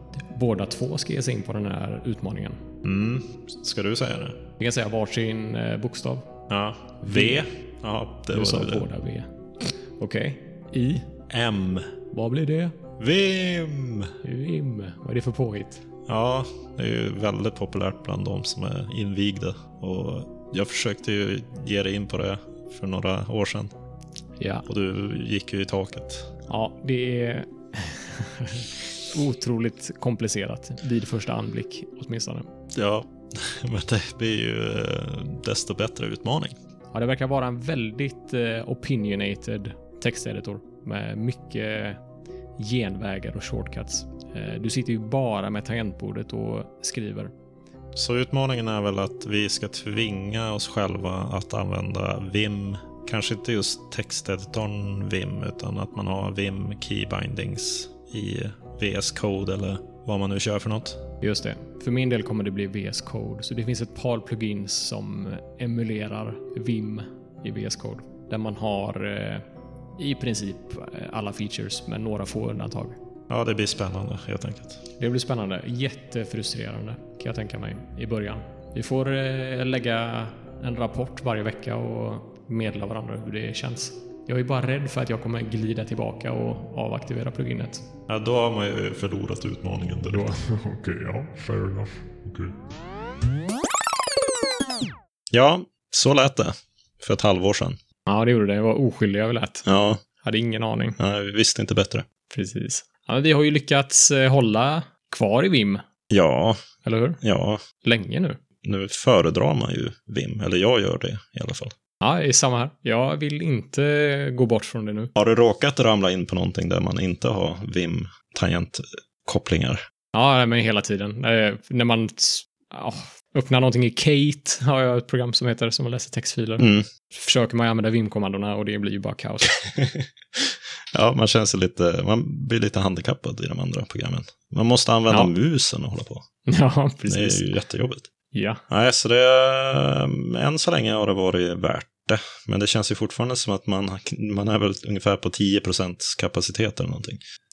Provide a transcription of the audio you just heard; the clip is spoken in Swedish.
Båda två ska ge sig in på den här utmaningen. Mm. Ska du säga det? Vi kan säga varsin eh, bokstav. Ja. V. Ja, det Du sa var det. båda V. Okej. I. M. Vad blir det? Vim! VIM. Vad är det för påhitt? Ja, det är ju väldigt populärt bland de som är invigda. Och jag försökte ju ge dig in på det för några år sedan. Ja. Och du gick ju i taket. Ja, det är otroligt komplicerat vid första anblick åtminstone. Ja, men det blir ju eh, desto bättre utmaning. Ja, det verkar vara en väldigt eh, opinionated texteditor med mycket genvägar och shortcuts. Eh, du sitter ju bara med tangentbordet och skriver. Så utmaningen är väl att vi ska tvinga oss själva att använda Vim. Kanske inte just texteditorn Vim, utan att man har Vim keybindings i VS Code eller vad man nu kör för något. Just det. För min del kommer det bli VS Code, så det finns ett par plugins som emulerar Vim i VS Code. Där man har eh, i princip eh, alla features med några få undantag. Ja, det blir spännande helt enkelt. Det blir spännande. Jättefrustrerande kan jag tänka mig i början. Vi får eh, lägga en rapport varje vecka och meddela varandra hur det känns. Jag är bara rädd för att jag kommer glida tillbaka och avaktivera pluginet. Ja, då har man ju förlorat utmaningen direkt. Okej, ja. Fair enough. Okej. Ja, så lät det för ett halvår sedan. Ja, det gjorde det. Jag var oskyldig över lätt. Ja, Hade ingen aning. nej, vi visste inte bättre. Precis. Ja, men vi har ju lyckats eh, hålla kvar i VIM, Ja, eller hur? ja, Länge nu. nu föredrar man ju Vim, eller jag gör det i alla fall. Ja, det är samma här. Jag vill inte gå bort från det nu. Har du råkat ramla in på någonting där man inte har Vim-tangentkopplingar? Ja, men hela tiden. Eh, När man ja, öppnar någonting i Kate har jag ett program som heter som läser textfiler. Mm. Försöker man använda Vim-kommandona och det blir ju bara kaos. ja, man känns lite, man blir lite handikappad i de andra programmen. Man måste använda Ja. musen och hålla på. ja, Det precis. är ju jättejobbigt. Ja. Nej, så det, än så länge har det varit värt det. Men det känns ju fortfarande som att man, man är väl ungefär på 10 kapacitet eller någonting.